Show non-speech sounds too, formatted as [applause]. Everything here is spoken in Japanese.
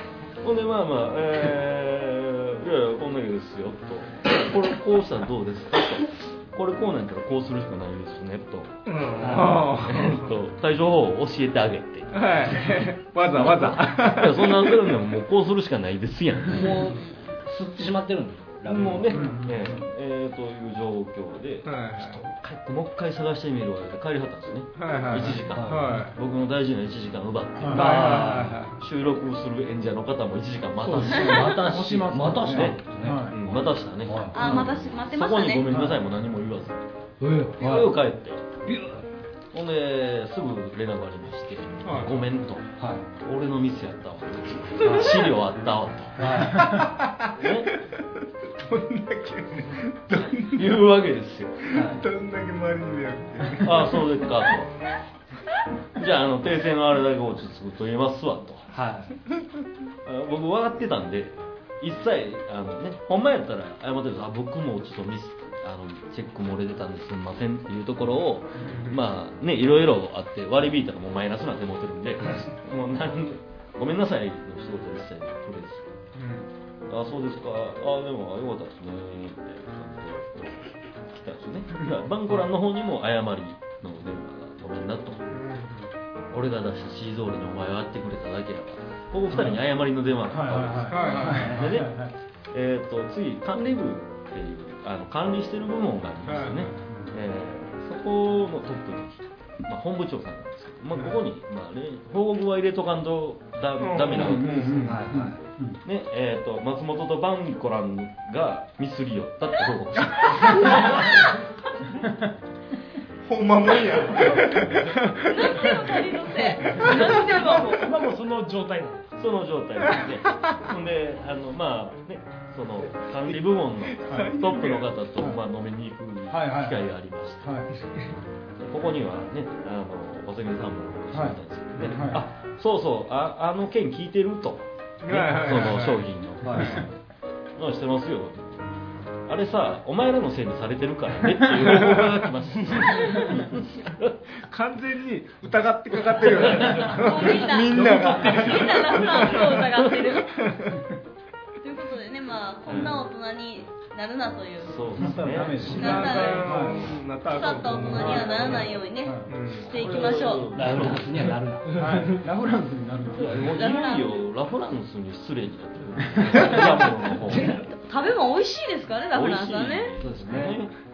ほんでまあまあえーいやいやこんなけですよとこれこうしたらどうですかとこれこうなんやったらこうするしかないですね [laughs] とうんえっと対処法を教えてあげていはい。わざわざ。やそんなするんでももうこうするしかないですやんもう吸ってしまってるんですラベルをもうね、えええーという状況で、はいちょっと帰ってもう一回探してみるわって帰りはったんですね、はいはい。 1時間、はい。僕の大事な1時間奪って、はいまは収録する演者の方も1時間待たして、また押ししますまたしたねんですはねいうん待たしたね、はいあーまたし待ってまそしたこにねごめんなさいも何も言わず、えビはュいー帰って、ほんですぐレナバリにして、はいごめんと、は俺のミスやったわ、資料あったわいはいと、ね、い。どんだけ、いうわけですよ。どんだけ周りに迷惑かけてああそうですかとじゃああの訂正のあれだけをちょっと作っと言いますわとはあ僕分かってたんで一切あのねほんまやったら謝ってるんですあ僕もちょっとミスあのチェック漏れてたんですんませんっていうところをまあねいろいろあって割り引いたらもうマイナスなんて持ってるんでもうなんごめんなさいの仕事一切これですうんあそうですかあでもよかったですねって感じで来たんですよねだからバンコランの方にも謝りの電話がごめんなと俺が出したシーゾールにお前は会ってくれただけやからここ二人に謝りの電話があったんですよはいでね、えー、と次管理部っていうあの管理してる部門がありますはいよね、えーそこのトップの人、まあ、本部長さんなんですけど、まあ、ここに、まあね、報告は入れとかんとだうんダメなわけうんです、いはいはいねえー、と松本とバンコランがミスりよったって報 [laughs] 告したほんまもんや。何でも足りのせ何でももう今もうその状態なのその状態ですねほんであのまあねその管理部門のトップの方と、まあ、飲みに行く機はいはい会がありましてここにはね、あのおせみさんもお越しだったんですけどね、はいはいあそうそうあ、あの件聞いてると、ねはいはいはいはいその商品の、はいのしてますよ、あれさ、お前らのせいにされてるからねっていう報告が来ま [laughs] した、完全に疑ってかかってるよね。みみんんななが。みんなラフランを疑ってるということでねまあこんな大人になるなという腐そうでなったらダメですすね。なったなったった大人にはならないようにねしていきましょうラウダンスにはなるなはいラフランスになるのでもういよいよラフランスに失礼になって [laughs] る。果物の方食べ物美味しいですからねラフ美ラ味ンスしいはねそうですね。